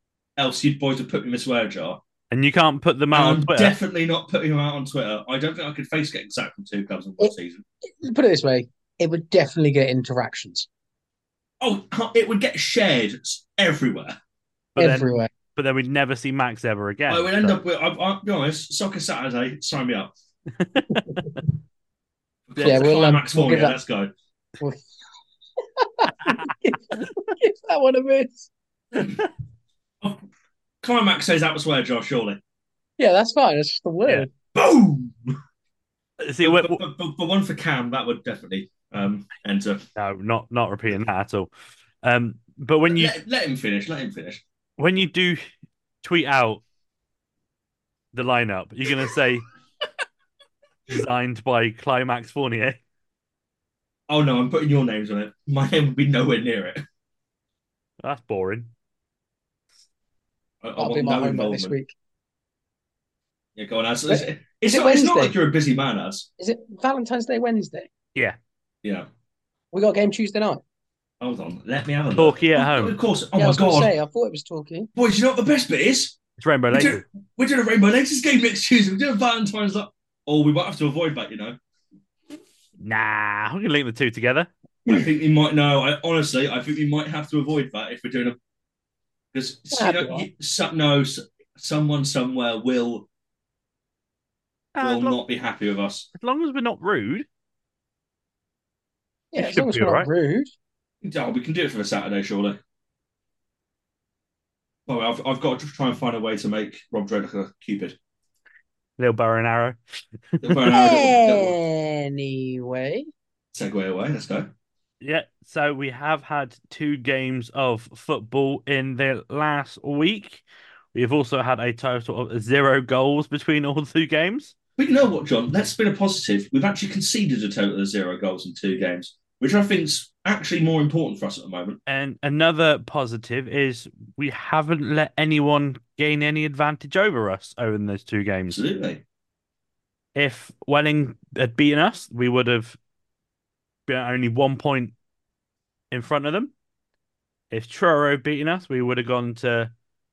else you boys would put me in a swear jar. And you can't put them And out I'm on Twitter. definitely not putting them out on Twitter. I don't think I could face getting sacked from two clubs in one It- season. Put it this way, it would definitely get interactions Oh, it would get shared everywhere. but then, everywhere. but then we'd never see Max ever again. I would end So- up with. I, I'll be honest. Soccer Saturday, sign me up. Yeah, we'll, um, climax we'll for give you. that- Let's go. Give that one a miss. Climax says that was where Josh. Surely, Yeah, that's fine. It's just the word. Yeah. boom. See, we but, but- but- but one for Cam, that would definitely um, enter. no, not not repeating that at all. Um, but when you let, let him finish. Let him finish. when you do tweet out the lineup, you're gonna say designed by Climax Fournier. Oh no, I'm putting your names on it. My name would be nowhere near it. That's boring. I, I That'll want be my no homework involvement. this week. Yeah, go on, Az. Wait, It's, it's it not, it's not Wednesday? like you're a busy man, Az. Is it Valentine's Day Wednesday? Yeah. We got a game Tuesday night. Hold on. Let me have a look. Torquay at home. Of course. Oh yeah, I my was god. gonna say, I thought it was Torquay. Boys, you know what the best bit is? It's Rainbow We Lake. do, we're doing a Rainbow Latest game next Tuesday. We're doing Valentine's Day. Oh, we might have to avoid that, you know. Nah, we can link the two together. I think we might. No, I honestly, I think we might have to avoid that if we're doing a because you That'd know, be all right. you- some, no, s- someone somewhere will Uh, will as, long, not be happy with us. as long as we're not rude, Yeah, It as long should as be we're alright. not rude. Oh, we can do it for a Saturday, surely. Well, I've, I've got to try and find a way to make Rob Dredd like a cupid. little bow and arrow. Segue Anyway, away. Let's go. Yeah, so we have had two games of football in the last week. We've also had a total of zero goals between all two games. But you know what, John? Let's spin a positive. We've actually conceded a total of zero goals in two games, which I think's actually more important for us at the moment. And another positive is we haven't let anyone gain any advantage over us over those two games. Absolutely. If Welling had beaten us, we would have been only one point in front of them. If Truro had beaten us, we would have gone to